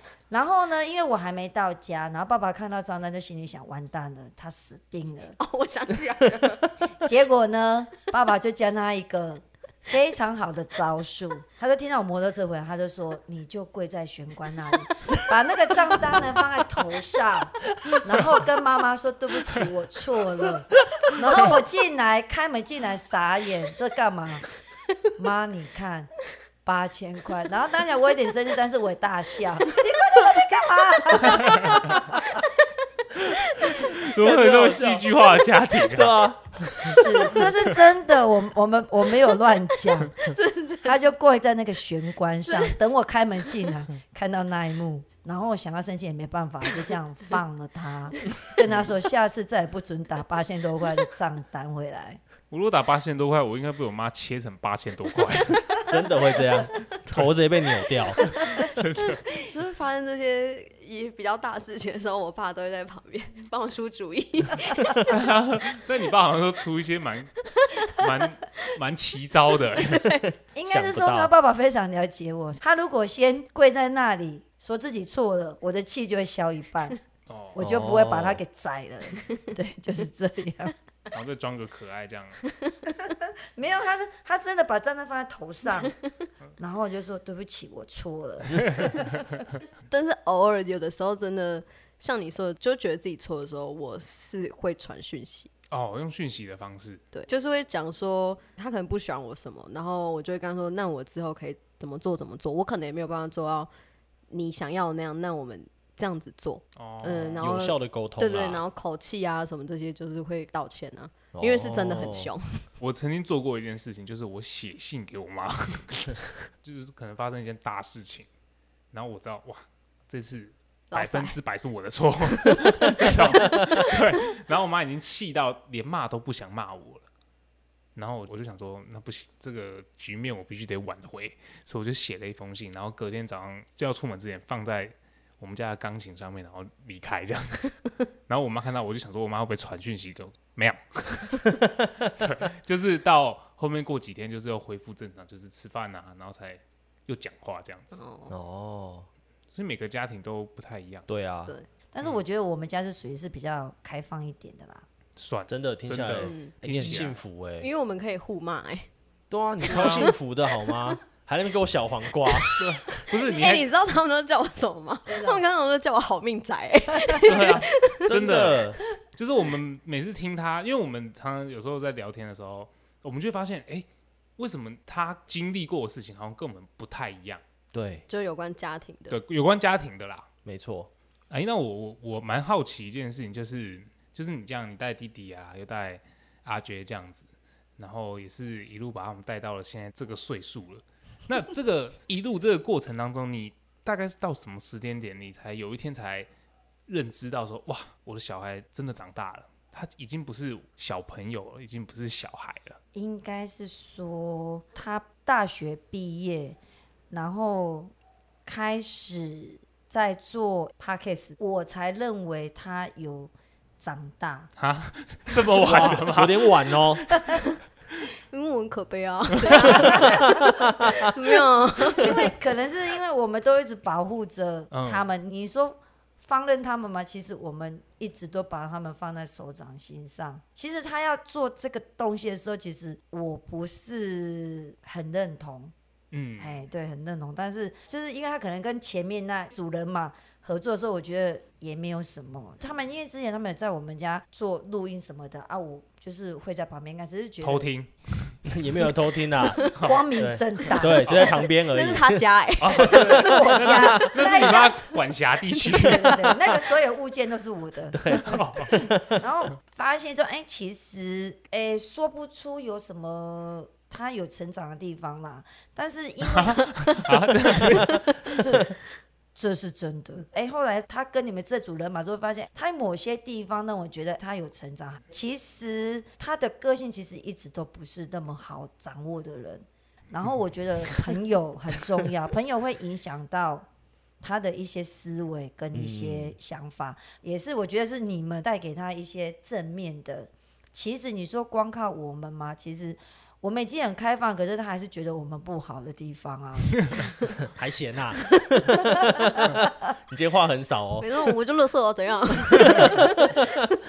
然后呢，因为我还没到家，然后爸爸看到账单就心里想，完蛋了，他死定了。哦，我想起来了， 结果呢，爸爸就教他一个非常好的招数，他就听到我摩托车回来，他就说：“你就跪在玄关那里， 把那个账单呢放在头上，然后跟妈妈说对不起，我错了。”然后我进来，开门进来，傻眼，这干嘛？妈，你看。八千块，然后当然我有点生气，但是我也大笑。你跪在那边干嘛？ 怎么会有这么戏剧化的家庭 对啊？啊，是，这是真的，我我们我没有乱讲，他就跪在那个玄关上，等我开门进来，看到那一幕，然后我想要生气也没办法，就这样放了他，跟他说下次再也不准打八千多块的账单回来。我如果打八千多块，我应该被我妈切成八千多块。真的会这样，头直接被扭掉。就是发生这些也比较大事情的时候，我爸都会在旁边帮我出主意。 但你爸好像都出一些蛮 蛮蛮奇招的、欸，应该是说想不到他爸爸非常了解我，他如果先跪在那里说自己错了，我的气就会消一半，哦，我就不会把他给宰了。对，就是这样。然后再装个可爱这样。没有，他是他真的把账单放在头上， 然后我就说对不起，我错了。但是偶尔有的时候真的像你说的，就觉得自己错的时候，我是会传讯息。哦，用讯息的方式，对，就是会讲说他可能不喜欢我什么，然后我就会跟他说，那我之后可以怎么做怎么做，我可能也没有办法做到你想要的那样，那我们这样子做，哦，嗯， 然后有效的沟通对啦，对，然后口气啊什么这些就是会道歉啊，因为是真的很哦凶，我曾经做过一件事情，就是我写信给我妈， 就是可能发生一件大事情，然后我知道哇，这次百老塞分之百是我的错， 这种对，然后我妈已经气到连骂都不想骂我了，然后我就想说，那不行，这个局面我必须得挽回，所以我就写了一封信，然后隔天早上就要出门之前放在我们家的钢琴上面，然后离开这样。 然后我妈看到我就想说，我妈会不会传讯息给我？没有，对，就是到后面过几天，就是要恢复正常，就是吃饭啊，然后才又讲话这样子。哦，哦，所以每个家庭都不太一样，对啊，对但是我觉得我们家是属于是比较开放一点的啦。算真的听起来真的欸嗯，你很幸福哎，因为我们可以互骂哎、对啊，你超幸福的好吗？ 还能给我小黄 瓜，不是你 哎、还你知道他们都叫我什么吗？他们刚刚都叫我好命仔、哎，对啊，真真的的就是我们每次听他，因为我们常常有时候在聊天的时候，我们就会发现，哎、为什么他经历过的事情好像跟我们不太一样？对，就是有关家庭的，对，有关家庭的啦。没错，哎、那我我我蛮好奇一件事情，就是就是你这样，你带弟弟啊，又带阿爵这样子，然后也是一路把他们带到了现在这个岁数了。那这个一路这个过程当中，你大概是到什么时间点，你才有一天才认知到说，哇，我的小孩真的长大了，他已经不是小朋友了，已经不是小孩了。应该是说他大学毕业，然后开始在做 podcast，我才认为他有长大。这么晚了吗？哇 有点晚哦，因为我很可悲啊， 怎么样？因为可能是因为我们都一直保护着嗯他们，你说放任他们吗？其实我们一直都把他们放在手掌心上。其实他要做这个东西的时候，其实我不是很认同，嗯，哎，对，很认同。但是就是因为他可能跟前面那主人嘛合作的时候，我觉得也没有什么。他们因为之前他们有在我们家做录音什么的啊，我就是会在旁边看，只是觉得偷听也没有偷 听啊，光明正大，对，就在旁边而那已是。他家哎、这是我家， 那那是一你家。妈管辖地区对对对，那个所有物件都是我的。然后发现说，哎、其实，哎、说不出有什么他有成长的地方啦。但是因为这这是真的。哎、后来他跟你们这组人马就会发现，他某些地方呢，我觉得他有成长。其实他的个性其实一直都不是那么好掌握的人。然后我觉得朋友很重要，朋友会影响到他的一些思维跟一些想法，也是我觉得是你们带给他一些正面的。其实你说光靠我们吗？其实我们已经很开放，可是他还是觉得我们不好的地方啊。 还嫌啊？ 你今天话很少 哦。没错，我就乐色哦，怎样？